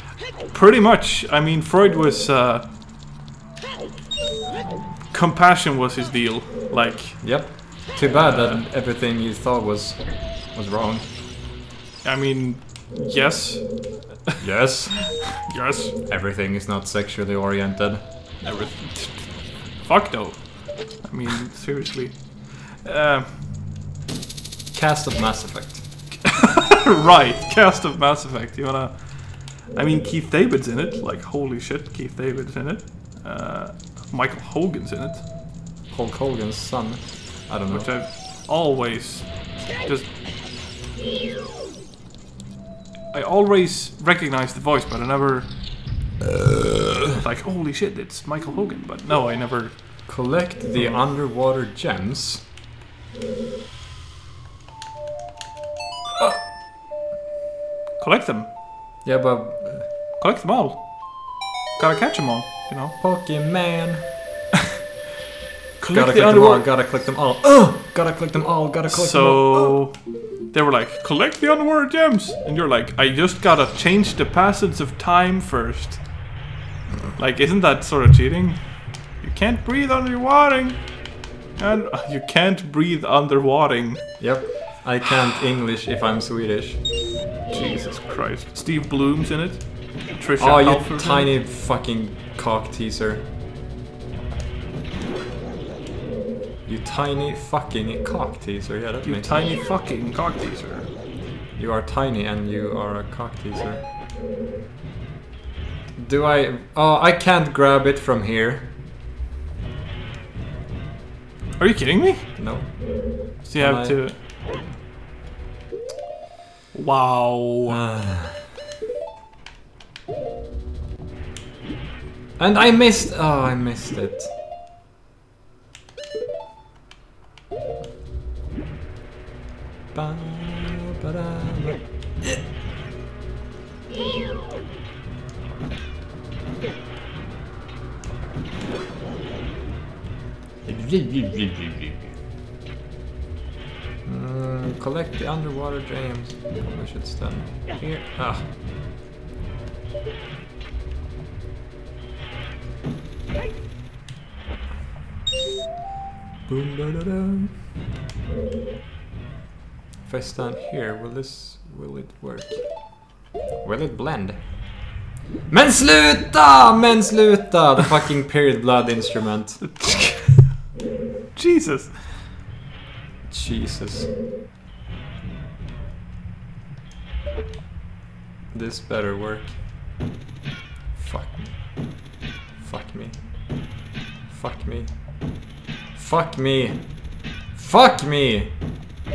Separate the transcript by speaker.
Speaker 1: Pretty much. I mean, Freud was. Uh, compassion was his deal. Like,
Speaker 2: Yep. Too bad that everything you thought was was wrong.
Speaker 1: I mean, yes,
Speaker 2: Yes.
Speaker 1: yes.
Speaker 2: Everything is not sexually oriented.
Speaker 1: Never. Fuck no. I mean, seriously. Uh,
Speaker 2: Cast of Mass Effect.
Speaker 1: right, cast of Mass Effect. You wanna? I mean, Keith David's in it. Like, holy shit, Keith David's in it. Uh, Michael Hogan's in it,
Speaker 2: Hulk Hogan's son. I don't
Speaker 1: which
Speaker 2: know.
Speaker 1: I've always just. I always recognize the voice, but I never. like, holy shit, it's Michael Hogan. But no, I never.
Speaker 2: Collect the underwater gems.
Speaker 1: Collect them.
Speaker 2: Yeah, but uh,
Speaker 1: Collect them all. Gotta catch them all, you know.
Speaker 2: Pokemon.
Speaker 1: Collect
Speaker 2: Gotta
Speaker 1: the
Speaker 2: click them all. Gotta click them all. Gotta click them all. Gotta click them all.
Speaker 1: So they were like, collect the underwater gems, and you're like, I just gotta change the passage of time first. Like, isn't that sort of cheating? You can't breathe underwater, and uh, you can't breathe underwater.
Speaker 2: Yep. I can't English if I'm Swedish.
Speaker 1: Jesus Christ! Steve Blum's in it. Tricia
Speaker 2: Oh, you tiny fucking cock teaser. You tiny fucking cock teaser. Yeah, that
Speaker 1: You
Speaker 2: makes
Speaker 1: tiny
Speaker 2: sense.
Speaker 1: fucking cock teaser.
Speaker 2: You are tiny and you are a cock teaser. Do I... Oh, I can't grab it from here.
Speaker 1: Are you kidding me?
Speaker 2: No.
Speaker 1: So you have
Speaker 2: I-
Speaker 1: to. Wow.
Speaker 2: And I missed... Oh, I missed it. Mm, collect the underwater gems. Probably should stand here. Ah. Boom da da da. If I stand here, will this will it work? Will it blend? Men sluta! Men sluta! The fucking period blood instrument.
Speaker 1: Jesus.
Speaker 2: Jesus. This better work. Fuck me. Fuck me. Fuck me. Fuck me. Fuck me!